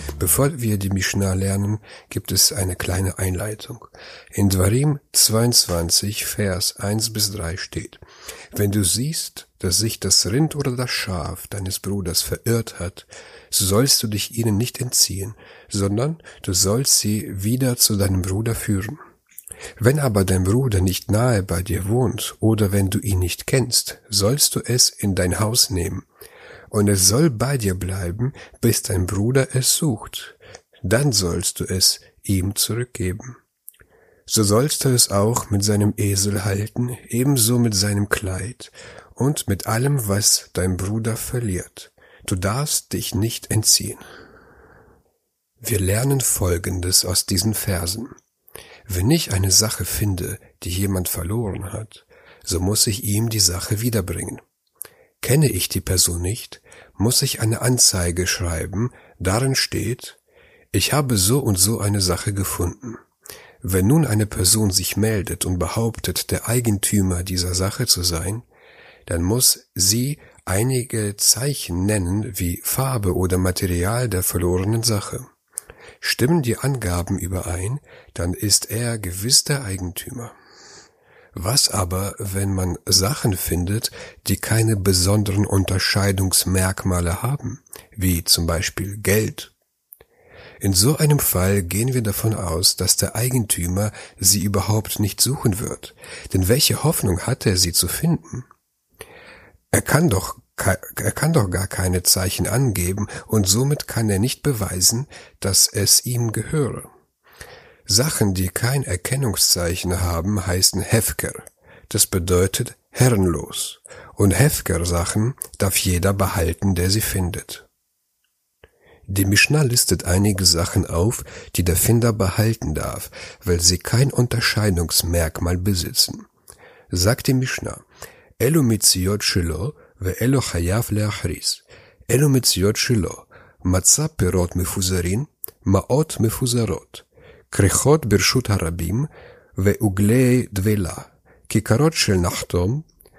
Bevor wir die Mishnah lernen, gibt es eine kleine Einleitung. In Dvarim 22, Vers 1 bis 3 steht, Wenn du siehst, dass sich das Rind oder das Schaf deines Bruders verirrt hat, so sollst du dich ihnen nicht entziehen, sondern du sollst sie wieder zu deinem Bruder führen. Wenn aber dein Bruder nicht nahe bei dir wohnt oder wenn du ihn nicht kennst, sollst du es in dein Haus nehmen. Und es soll bei dir bleiben, bis dein Bruder es sucht. Dann sollst du es ihm zurückgeben. So sollst du es auch mit seinem Esel halten, ebenso mit seinem Kleid und mit allem, was dein Bruder verliert. Du darfst dich nicht entziehen. Wir lernen Folgendes aus diesen Versen. Wenn ich eine Sache finde, die jemand verloren hat, so muss ich ihm die Sache wiederbringen. Kenne ich die Person nicht, muss ich eine Anzeige schreiben, darin steht, ich habe so und so eine Sache gefunden. Wenn nun eine Person sich meldet und behauptet, der Eigentümer dieser Sache zu sein, dann muss sie einige Zeichen nennen wie Farbe oder Material der verlorenen Sache. Stimmen die Angaben überein, dann ist er gewiss der Eigentümer. Was aber, wenn man Sachen findet, die keine besonderen Unterscheidungsmerkmale haben, wie zum Beispiel Geld? In so einem Fall gehen wir davon aus, dass der Eigentümer sie überhaupt nicht suchen wird, denn welche Hoffnung hat er, sie zu finden? Er kann doch er kann doch gar keine Zeichen angeben und somit kann er nicht beweisen, dass es ihm gehöre. Sachen, die kein Erkennungszeichen haben, heißen Hefker. Das bedeutet herrenlos. Und Hefker-Sachen darf jeder behalten, der sie findet. Die Mishnah listet einige Sachen auf, die der Finder behalten darf, weil sie kein Unterscheidungsmerkmal besitzen. Sagt die Mishnah, Elo mitziot shilo ve elo chayav leachris. Elo mitziot shilo, matza perot mefusarin, maot mefusarot. כריכות ברשות הרבים, ועוגלי דבלה, כיכרות של נחתום,